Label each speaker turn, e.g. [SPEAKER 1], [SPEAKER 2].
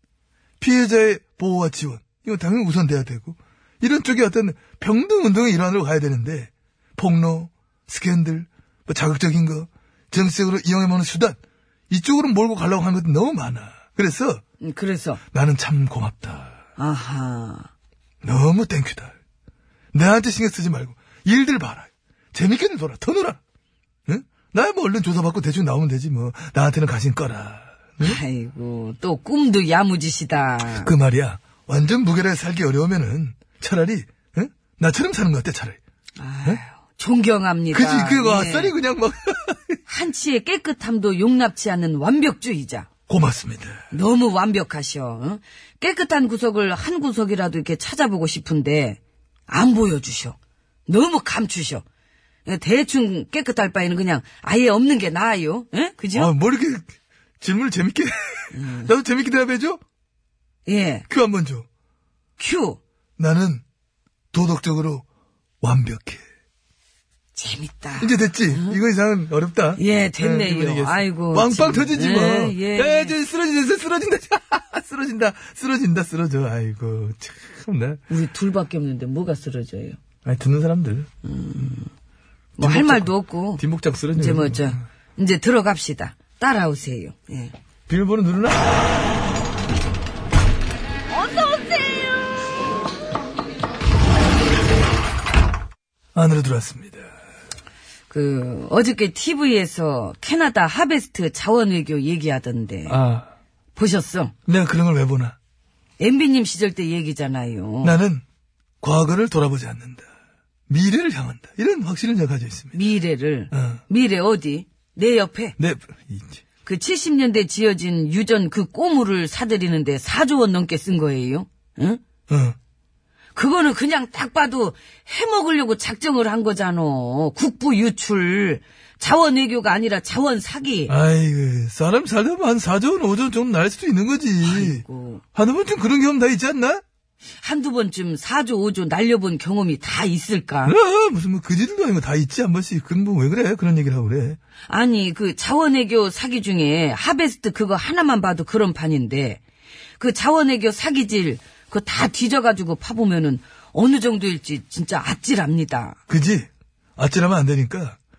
[SPEAKER 1] 피해자의 보호와 지원 이거 당연히 우선돼야 되고 이런 쪽이 어떤 평등 운동의 일환으로 가야 되는데 폭로 스캔들 뭐 자극적인 거 정치적으로 이용해먹는 수단 이쪽으로 몰고 가려고 하는 것도 너무 많아 그래서
[SPEAKER 2] 음, 그래서
[SPEAKER 1] 나는 참 고맙다
[SPEAKER 2] 아하
[SPEAKER 1] 너무 땡큐다 내한테 신경 쓰지 말고 일들 봐라 재밌게 좀 놀아 더 놀아 응? 나야 뭐 얼른 조사받고 대충 나오면 되지 뭐 나한테는 가신 거라
[SPEAKER 2] 아이고, 또 꿈도 야무지시다.
[SPEAKER 1] 그 말이야. 완전 무게를 살기 어려우면은 차라리 응? 나처럼 사는 거 어때 차라리.
[SPEAKER 2] 아유, 존경합니다.
[SPEAKER 1] 그, 네? 그지 그거
[SPEAKER 2] 예.
[SPEAKER 1] 아싸리 뭐 그냥 막
[SPEAKER 2] 한치의 깨끗함도 용납치 않는 완벽주의자.
[SPEAKER 1] 고맙습니다.
[SPEAKER 2] 너무 완벽하셔. 응? 깨끗한 구석을 한 구석이라도 이렇게 찾아보고 싶은데 안 보여주셔. 너무 감추셔. 예, 대충 깨끗할 바에는 그냥 아예 없는 게 나아요. 예? 그죠? 음.
[SPEAKER 1] 아, 뭐 이렇게 질문을 재밌게 나도 재밌게 대답해줘.
[SPEAKER 2] 예.
[SPEAKER 1] 큐 한 번 줘.
[SPEAKER 2] 큐.
[SPEAKER 1] 나는 도덕적으로 완벽해.
[SPEAKER 2] 재밌다.
[SPEAKER 1] 이제 됐지. 이거 이상은 어렵다.
[SPEAKER 2] 예, 됐네요.
[SPEAKER 1] 네, 기분이겠어.
[SPEAKER 2] 아이고,
[SPEAKER 1] 왕빵
[SPEAKER 2] 참.
[SPEAKER 1] 터지지 뭐.
[SPEAKER 2] 예, 예,
[SPEAKER 1] 야,
[SPEAKER 2] 예.
[SPEAKER 1] 이제 쓰러진다, 쓰러진다, 쓰러진다, 쓰러진다, 쓰러져. 아이고, 참나. 네.
[SPEAKER 2] 우리 둘밖에 없는데 뭐가 쓰러져요?
[SPEAKER 1] 아니, 듣는 사람들.
[SPEAKER 2] 뭐 할
[SPEAKER 1] 뒷목 잡고-
[SPEAKER 2] 말도 없고.
[SPEAKER 1] 뒷목장 쓰러져.
[SPEAKER 2] 이제 뭐, 저, 이제 들어갑시다. 따라오세요. 예.
[SPEAKER 1] 비밀번호 누르나? 안으로 들어왔습니다.
[SPEAKER 2] 그, 어저께 TV에서 캐나다 하베스트 자원외교 얘기하던데.
[SPEAKER 1] 아,
[SPEAKER 2] 보셨어?
[SPEAKER 1] 내가 그런 걸 왜 보나?
[SPEAKER 2] MB님 시절 때 얘기잖아요.
[SPEAKER 1] 네. 나는 과거를 돌아보지 않는다. 미래를 향한다. 이런 확신을 제가 가지고 있습니다.
[SPEAKER 2] 미래를.
[SPEAKER 1] 어.
[SPEAKER 2] 미래 어디? 내 옆에.
[SPEAKER 1] 네, 이제.
[SPEAKER 2] 그 70년대 지어진 유전 그 꼬물을 사들이는데 4조 원 넘게 쓴 거예요. 응?
[SPEAKER 1] 어.
[SPEAKER 2] 그거는 그냥 딱 봐도 해먹으려고 작정을 한 거잖아. 국부 유출. 자원 외교가 아니라 자원 사기.
[SPEAKER 1] 아이고, 그, 사람 살다 보면 한 4조 원, 5조 원 정도 날 수도 있는 거지.
[SPEAKER 2] 아이고.
[SPEAKER 1] 한두 번쯤 그런 경험 다 있지 않나?
[SPEAKER 2] 한두 번쯤 4조, 5조 날려본 경험이 다 있을까?
[SPEAKER 1] 그래, 무슨 뭐 그지들도 아니고 다 있지, 한 번씩. 그럼 뭐 왜 그래? 그런 얘기를 하고 그래.
[SPEAKER 2] 아니, 그 자원외교 사기 중에 하베스트 그거 하나만 봐도 그런 판인데, 그 자원외교 사기질, 그거 다 뒤져가지고 파보면은 어느 정도일지 진짜 아찔합니다.
[SPEAKER 1] 그지? 아찔하면 안 되니까.